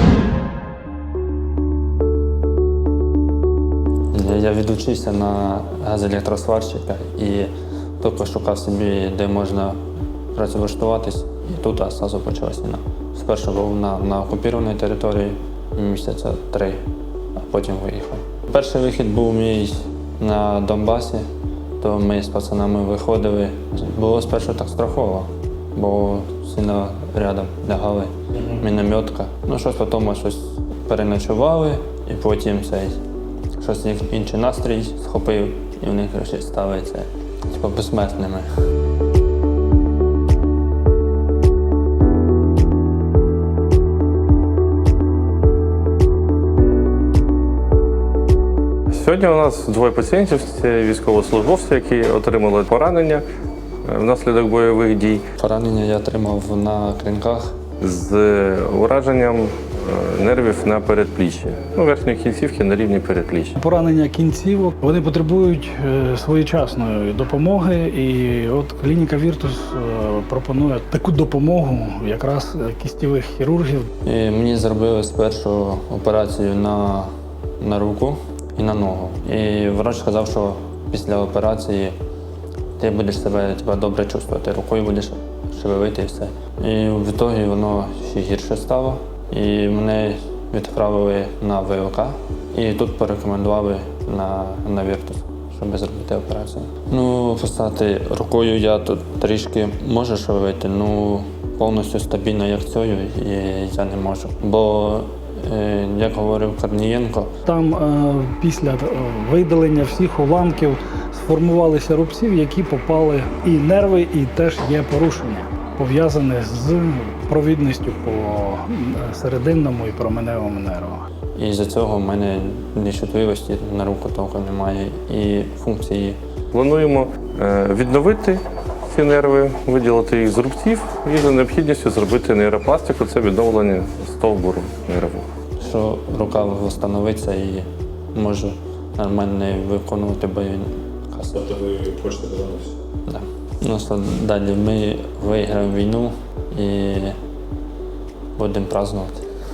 Я відучився на газоелектросварщика і тільки шукав собі, де можна працевлаштуватись. І тут одразу почалась війна. Спершу був на, на окупованій території місяця три, а потім виїхав. Перший вихід був мій на Донбасі, то ми з пацанами виходили. Було спершу так страхово, бо сильно рядом лягали мінометка. Ну, щось потім щось переночували, і потім цей щось інший настрій схопив, і в них стали це типу, безсмертними. Сьогодні у нас двоє пацієнтів це військовослужбовці, які отримали поранення е, внаслідок бойових дій Поранення я отримав на клинках. з ураженням е, нервів на передпліччі. Ну, верхньої кінцівки на рівні передпліччя. Поранення кінцівок вони потребують е, своєчасної допомоги, і от клініка Віртус е, пропонує таку допомогу якраз е, кістєвих хірургів. І мені зробили спершу операцію на, на руку і на ногу. І врач сказав, що після операції ти будеш себе типа, добре чувствувати, рукою будеш шевелити і все. І в ітогі воно ще гірше стало. І мене відправили на ВЛК і тут порекомендували на, на Віртус, щоб зробити операцію. Ну, поставити рукою я тут трішки можу шевелити, ну повністю стабільно, як цією, я не можу. Бо, як говорив Корнієнко, Там е, після е, видалення всіх уламків сформувалися рубців, які попали. І нерви, і теж є порушення, пов'язане з провідністю по е, серединному і променевому нерву. і з-за цього в мене ні чутливості на руку толком немає, і функції. Плануємо е, відновити ці нерви, виділити їх з рубців і за необхідністю зробити нейропластику це відновлення стовбуру нерву. що рука встановиться і можу нормально виконувати бойові накази. Тобто ви хочете повернутися? Да. Ну, що далі ми виграємо війну і будемо празднувати